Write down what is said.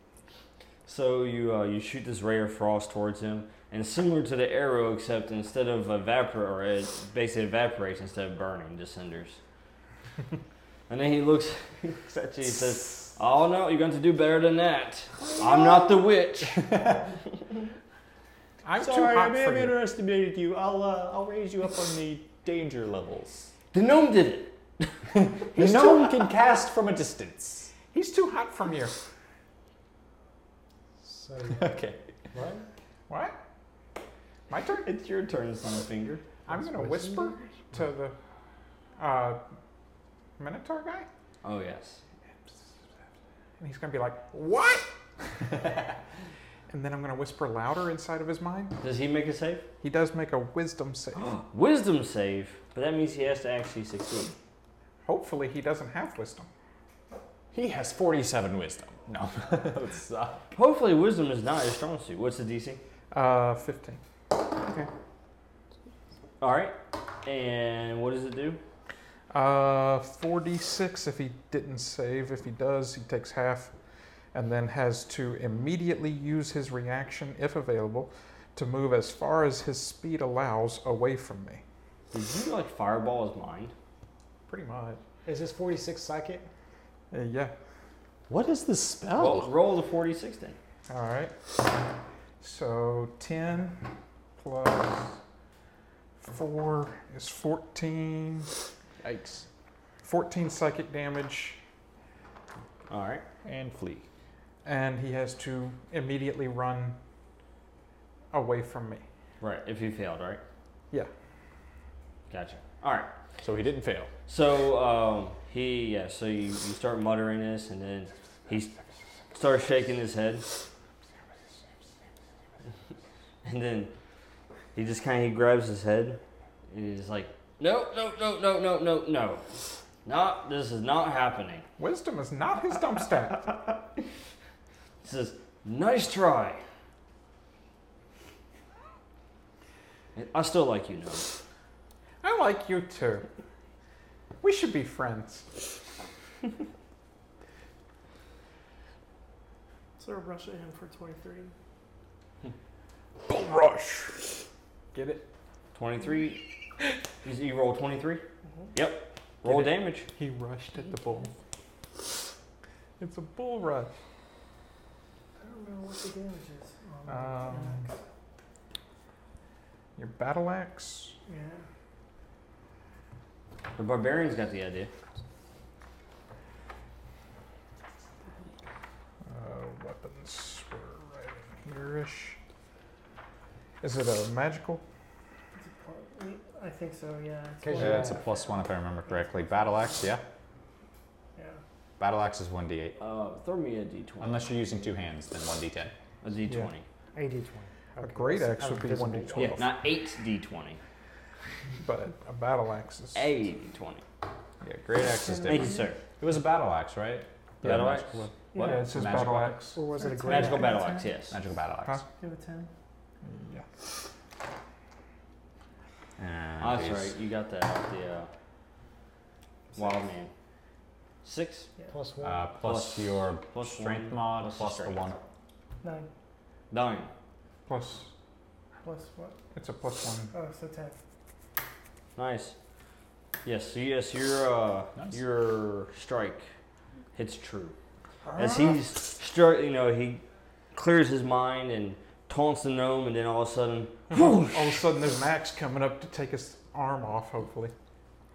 So you uh, you shoot this ray of frost towards him, and similar to the arrow, except instead of evaporate, it basically evaporates instead of burning, just cinders. and then he looks at you. He says, "Oh no, you're going to do better than that. I'm not the witch." I'm too hot for you. underestimated you. I'll uh, I'll raise you up on the danger levels. The gnome did it. The gnome can cast from a distance. He's too hot from you. So, Okay, what? What? My turn? It's your turn, Sunfinger. I'm That's gonna what's in whisper to the uh, Minotaur guy, Oh yes. and he's gonna be like, "What?" and then I'm gonna whisper louder inside of his mind. Does he make a save? He does make a wisdom save. Oh. Wisdom save, but that means he has to actually succeed. Hopefully, he doesn't have wisdom. he has forty-seven wisdom. No, that's uh, Hopefully, wisdom is not his strong suit. What's the DC? Uh, 15. All right. And what does it do? Uh, 46 if he didn't save. If he does, he takes half and then has to immediately use his reaction, if available, to move as far as his speed allows away from me. Did you like fireball his mind? Pretty much. Is this 46 psychic? Uh, yeah. what is this Roll, spell? roll the 46 then. All right. So 10 plus four is 14. Yikes. 14 psychic damage, All right. And flee. and he has to immediately run away from me. Right. If you failed, right? Yeah. Gotcha. All right. So he didn't fail. So um, he, yeah. So you, you start muttering this, and then he starts shaking his head, and then he just kind of he grabs his head, and he's like, "No, no, no, no, no, no, no, not. This is not happening. Wisdom is not his dump stat. This is nice try. I still like you, no. I like you too. We should be friends. So rush at him for 23. Bull rush. Get it? 23. You, you roll 23? Mhm. Yep. Roll Get it. damage. He rushed at the bull. It's a bull rush. I don't remember what the damage is. on the Um, axe. Your battle axe. yeah. The barbarian's got the idea. Uh, weapons were right in here ish. Is it a magical? It's a part- I think so, yeah. It's Okay, one Yeah, of it's a the- plus one if I remember correctly. Battle axe, yeah. Yeah. Battle axe is 1d8. Uh, throw me a d20. Unless you're using two hands, then 1d10. a d20. AD 20. A great so axe I'm would be invisible. 1d12. Yeah, not 8 d20. But a battle axe is. A d20. Yeah, great axe is Thank you, sir. different. It was a battle axe, right? The Battle magical axe? one. Yeah, Yeah, it says Magic battle weapon? axe. Or was it a That's great Magical axe? battle axe, yes. Magical battle axe. Huh? Give it 10. Yeah. Ah, Uh, Ah, that's geez. right. You got that off the uh, wild man. 6 Plus one. Uh, plus, Plus- your plus strength one, mod, plus the plus the strength. one. 9. 9. Plus, Plus what? it's a plus one. Oh, so 10. Nice. Yes, so yes, your uh, Nice. your strike hits true. As he's struck, you know, he clears his mind and taunts the gnome, and then all of a sudden, All of a sudden, there's an axe coming up to take his arm off, hopefully.